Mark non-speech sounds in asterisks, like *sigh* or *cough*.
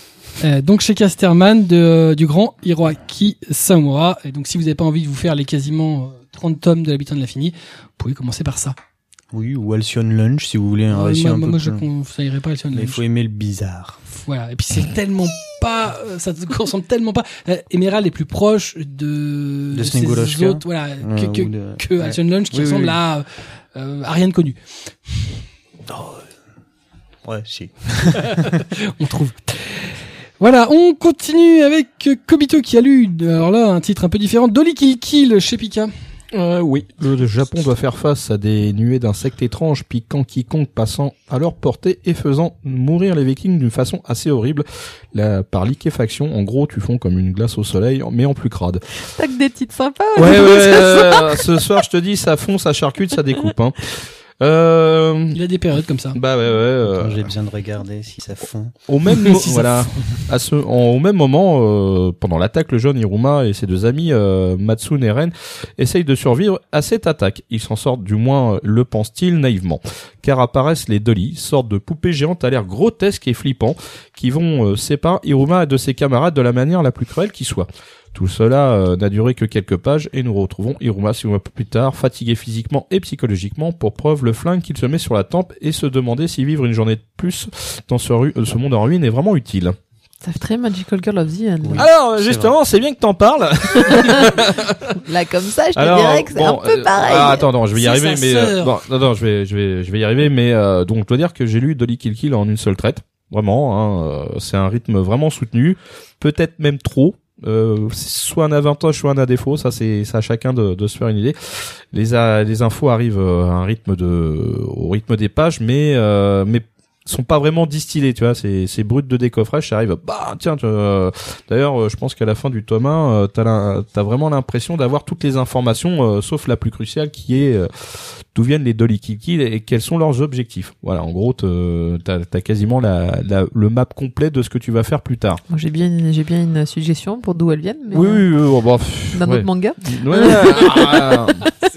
Euh, donc chez Casterman de, du grand Hiroaki Samura. Et donc si vous n'avez pas envie de vous faire les quasiment euh, 30 tomes de l'habitant de l'infini, vous pouvez commencer par ça. Oui, ou Alcyon Lunch si vous voulez un Euh, récit moi, un moi, peu moi, plus je long. conseillerais pas Alcyon Mais il Lynch. faut aimer le bizarre. Voilà. Et puis c'est tellement pas, euh, ça te ressemble tellement pas. Euh, Emerald est plus proche de, De ces Snegoloshka. autres, voilà, que, Euh, que, ou de- que Ouais. Alcyon Lynch qui Oui, oui, ressemble oui. à euh, à rien de connu. Ouais, si. on trouve. Voilà, on continue avec euh, Kobito qui a lu, euh, alors là, un titre un peu différent, Dolly Kill Kill chez Pika. Euh, oui, le Japon doit faire face à des nuées d'insectes étranges piquant quiconque passant à leur portée et faisant mourir les Vikings d'une façon assez horrible la, par liquéfaction. En gros, tu fonds comme une glace au soleil, mais en plus crade. *laughs* Tac des titres sympas. Ouais, ouais, *laughs* ouais, ce soir, je te dis, ça fond, ça charcute, ça découpe. Hein. Euh, Il a des périodes comme ça. bah ouais, ouais. euh, Attends, J'ai besoin de regarder si ça fond. au même mo- Si ça voilà à ce en- au même moment euh, pendant l'attaque le jeune Hiruma et ses deux amis euh, Matsun et Ren essayent de survivre à cette attaque ils s'en sortent du moins euh, le pensent-ils naïvement car apparaissent les Dolly sortes de poupées géantes à l'air grotesque et flippant qui vont euh, séparer Hiruma de ses camarades de la manière la plus cruelle qui soit tout cela euh, n'a duré que quelques pages et nous retrouvons Hiruma six mois plus tard, fatigué physiquement et psychologiquement, pour preuve le flingue qu'il se met sur la tempe et se demander si vivre une journée de plus dans ce, ru- euh, ce monde en ruine est vraiment utile. Ça fait très Magical Girl of the End. Ah. Oui. Alors c'est justement, c'est bien que t'en parles. Là, comme ça, je te Ah. Alors, dirais que c'est bon, un peu euh, pareil. ah, attends, non, je vais y C'est arriver, sa mais euh, sœur. bon, non, non, je vais, je vais, je vais y arriver, mais euh, donc je dois dire que j'ai lu Dolly Kill Kill en une seule traite. Vraiment, hein, euh, c'est un rythme vraiment soutenu, peut-être même trop. Euh, c'est soit un avantage, soit un défaut. Ça, c'est ça à chacun de, de se faire une idée. Les a- les infos arrivent euh, à un rythme de au rythme des pages, mais euh, mais sont pas vraiment distillés, tu vois, c'est c'est brut de décoffrage, ça arrive, bah tiens, tu- euh, D'ailleurs, euh, je pense qu'à la fin du tome 1, euh, t'as, la- t'as vraiment l'impression d'avoir toutes les informations, euh, sauf la plus cruciale, qui est euh, d'où viennent les Dolly Kill Kill et quels sont leurs objectifs. Voilà, en gros, te- t'as, t'as quasiment la, la- le map complet de ce que tu vas faire plus tard. Moi, j'ai bien, j'ai bien une suggestion pour d'où elles viennent. Mais euh, Oui, oui, oui, oh, bah, pff, D'un ouais. autre manga. Ouais, ah,